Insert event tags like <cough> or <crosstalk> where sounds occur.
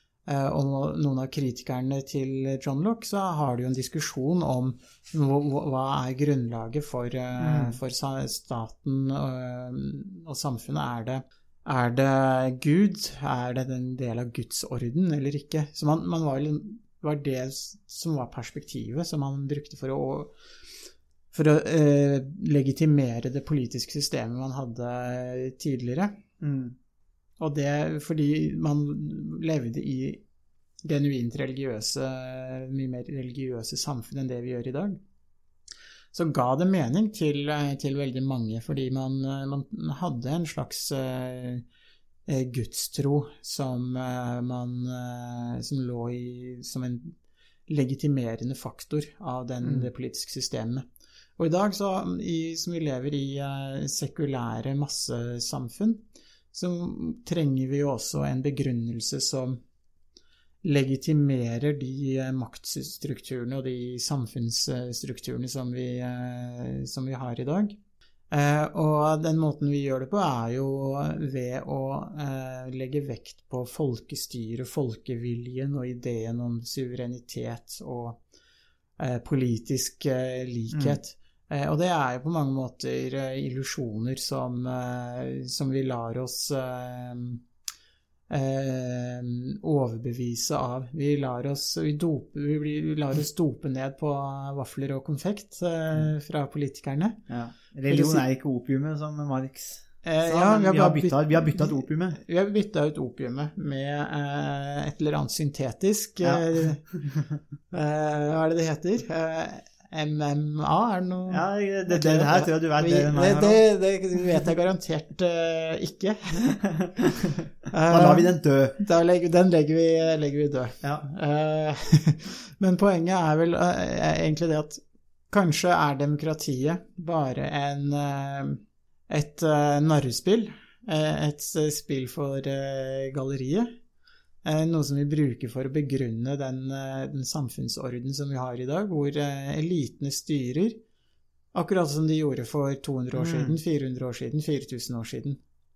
og noen av kritikerne til John Locke, så har de jo en diskusjon om hva, er grunnlaget for, eh, for staten og, samfunnet. Er det, er det Gud? Er det en del av Guds orden eller ikke? Så man, man var, var det som var perspektivet som man brukte for å for å eh, legitimere det politiske systemet man hadde tidligere. mm, Og det fordi man levde i genuint religiøse, mye mer religiøse samfunn enn det vi gjør i dag. Så ga det mening til, eh, til veldig mange, fordi man, eh, man hadde en slags eh, eh, gudstro som, eh, man, eh, som lå i som en legitimerende faktor av den, Mm. det politiske systemet. Og i dag, så, i, som vi lever i eh, sekulære massesamfunn, så trenger vi jo også en begrunnelse som legitimerer de eh, maktstrukturene og de samfunnsstrukturene som vi, eh, som vi har i dag. Eh, Og den måten vi gjør det på, er jo ved å eh, legge vekt på folkestyret, folkeviljen og ideen om suverenitet og eh, politisk likhet. Eh, Og det er jo på mange måter eh, illusjoner som, eh, som vi lar oss eh, eh, overbevise av. Vi lar oss, vi dope, vi blir, vi lar oss dope ned på vafler og konfekt eh, fra politikerne. ja. Religion er ikke opiumet, som Marx Eh, sa, ja, vi, har bytta, vi har bytta ut opiumet. Vi har bytta ut opiumet med eh, et eller annet syntetisk. Ja. Eh, <laughs> eh, hva er det det heter? Eh, MMA, er det noe Ja, det, det, det her tror jeg du vet bedre enn meg. det, det, det <laughs> vet jeg garantert uh, ikke. <laughs> Da lar vi den dø. Da legger, den legger vi, legger vi død. Ja. Uh, <laughs> Men poenget er vel eh, egentlig det at kanskje er demokratiet bare en, eh, et eh, narrespill. eh, Et eh, spill for eh, galleriet. Eh, Noe som vi bruker for å begrunne den, eh, den samfunnsorden som vi har i dag, hvor eh, elitene styrer, akkurat som de gjorde for 200 år siden, 400 år siden, 4000 år siden.